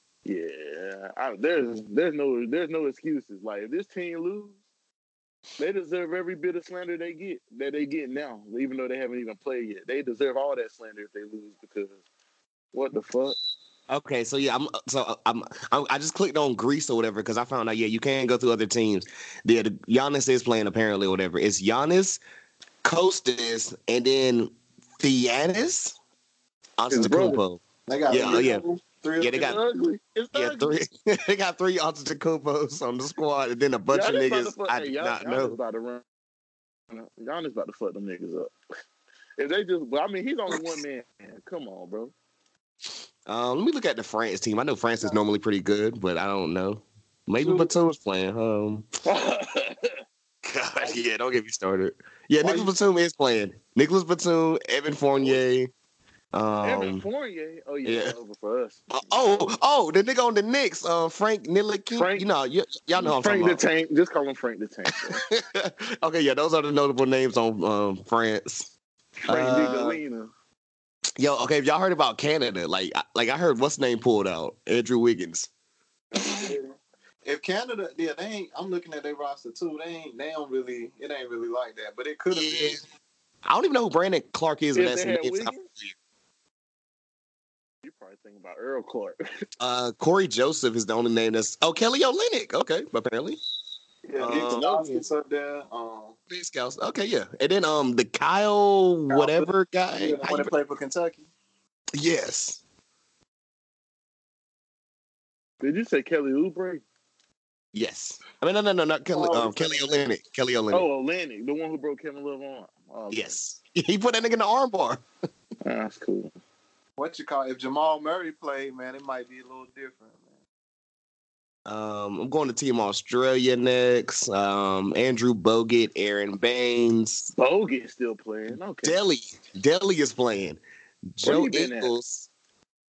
Yeah, I, there's there's no there's no excuses. Like if this team lose, they deserve every bit of slander they get that they get now, even though they haven't even played yet. They deserve all that slander if they lose because what the fuck? Okay, so yeah, I'm uh, so I'm, I'm I just clicked on Greece or whatever because I found out yeah you can go through other teams. Yeah, the, Giannis is playing apparently or whatever. It's Giannis, Kostas, and then Theanis, His brother. Antetokounmpo. They got Yeah, uh, three yeah. of them, three of Yeah, they It's them. got ugly. It's Yeah, ugly. three. they got three Antetokounmpos on the squad, and then a bunch of Giannis about to niggas fuck- I hey, did Gian- not Giannis know. About to run. Giannis about to fuck them niggas up. If they just, but I mean, he's only one man. Come on, bro. Um, let me look at the France team. I know France is Yeah. normally pretty good, but I don't know. Maybe Who- Batum's playing. Um, God, yeah, don't get me started. Yeah, Why Nicholas Batum is playing. Nicholas Batum, Evan Fournier. Evan Um, Fournier. Oh yeah, yeah. it's over for us. oh, oh, the nigga on the Knicks, uh, Frank Ntilikina. Frank- you know, y- y'all know who I'm talking Frank about. the Tank. Just call him Frank the Tank. bro. okay, yeah, those are the notable names on um, France. Frank Uh, Nicolina. Yo, okay, if y'all heard about Canada, like, I- like I heard what's name pulled out, Andrew Wiggins. If Canada, yeah, they ain't. I'm looking at their roster too. They ain't. They don't really. It ain't really like that. But it could have Yeah. been. I don't even know who Brandon Clark is, but If that's they had it's- Wiggins? You probably thinking about Earl Clark. uh, Corey Joseph is the only name that's oh Kelly Olynyk. Okay, apparently Yeah, Uh, Nick Johnson's up there. Um, Big Scouts. Okay, yeah, and then um the Kyle whatever guy. yeah, the one that played for Kentucky. yes, Did you say Kelly Oubre? yes. I mean no no no not Kelly Oh, um, Kelly Olynyk. Kelly Olynyk. Oh, Atlantic, the one who broke Kevin Love on. Oh, okay. yes, he put that nigga in the armbar. Ah, that's cool. what you call it? if Jamal Murray played, man, it might be a little different, man. Um, I'm going to Team Australia next. Um, Andrew Bogut, Aaron Baines, Bogut still playing. Okay. Delhi. Delhi is playing. Joe you been at? Ingles,